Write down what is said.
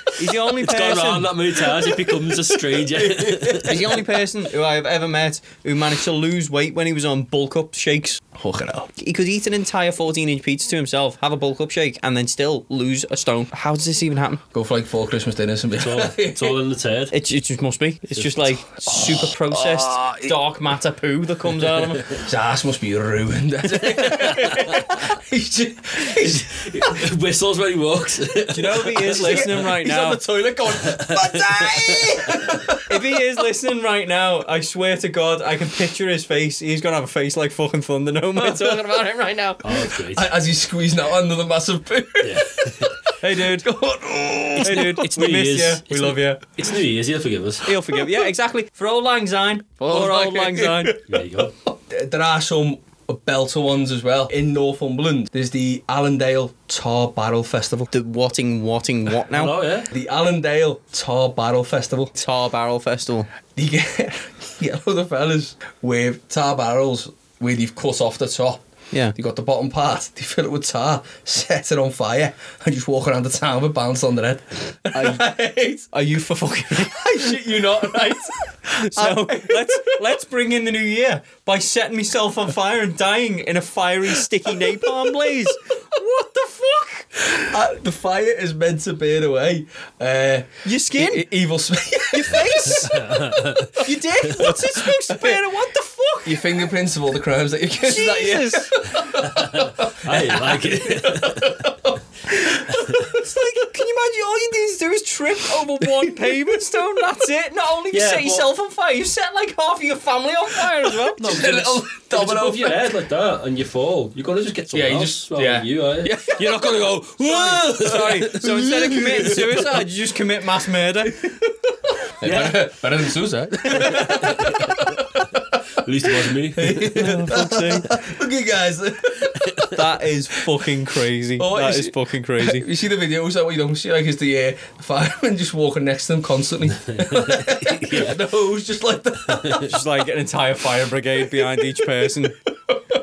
He's the only Gone round person. that many times, it becomes a stranger. He's the only person who I have ever met who managed to lose weight when he was on bulk up shakes. Fucking hell. He could eat an entire 14 inch pizza to himself, have a bulk up shake, and then still lose a stone. How does this even happen? Go for like four Christmas dinners and be It's all, it's all in the turd. It, it just must be. It's just Ah, like super processed dark matter poo that comes out of him. His ass must be ruined. he's just, he's, Whistles when he walks. Oh, Do you know if he is listening right he's on now? the toilet going, "Batai!" If he is listening right now, I swear to God, I can picture his face. He's gonna have a face like fucking thunder. No man talking about him right now. Oh, it's great. As he's squeezing out another massive poo. Hey dude, hey dude, It's we New miss Year's. you. We It's love you. It's New Year's, he'll forgive us. He'll forgive. you. Yeah, exactly. For old lang syne. For old lang syne. There you go. There are some belter ones as well. In Northumberland, there's the Allendale Tar Barrel Festival. The whatting, whatting, what now? Oh, yeah. The Allendale Tar Barrel Festival. Tar Barrel Festival. you get you get a load of fellas with tar barrels where they've cut off the top. Yeah. They've got the bottom part, they fill it with tar, set it on fire, and just walk around the town with a bounce on their head. Right? Are you for fucking? I shit you not, right? So let's let's bring in the new year by setting myself on fire and dying in a fiery, sticky napalm blaze. What the fuck? Uh, the fire is meant to burn away. Uh, Your skin? e- evil smell. Your face? you did? What's it supposed to be? What the fuck? Your fingerprints of all the crimes that you kissed that year. Jesus! I like it. It's like, can you imagine? All you need to do is trip over one pavement stone. That's it. Not only have you Yeah, set but- yourself on fire, you've set like half of your family on fire as well. No, 'cause A if little it's- if it's domino above your effect. head like that and you fall, you're gonna just get someone Yeah, you else just- rather than yeah. you, eh? are you? You're not gonna go. Whoa! Sorry. So instead of committing suicide, you just commit mass murder. Better, better than suicide. At least it wasn't me. Look at you guys. That is fucking crazy. Oh, that is is it- fucking crazy. You see the videos that we don't see, like, is the, uh, the fireman just walking next to them constantly. The hose just like that. Just like an entire fire brigade behind each person.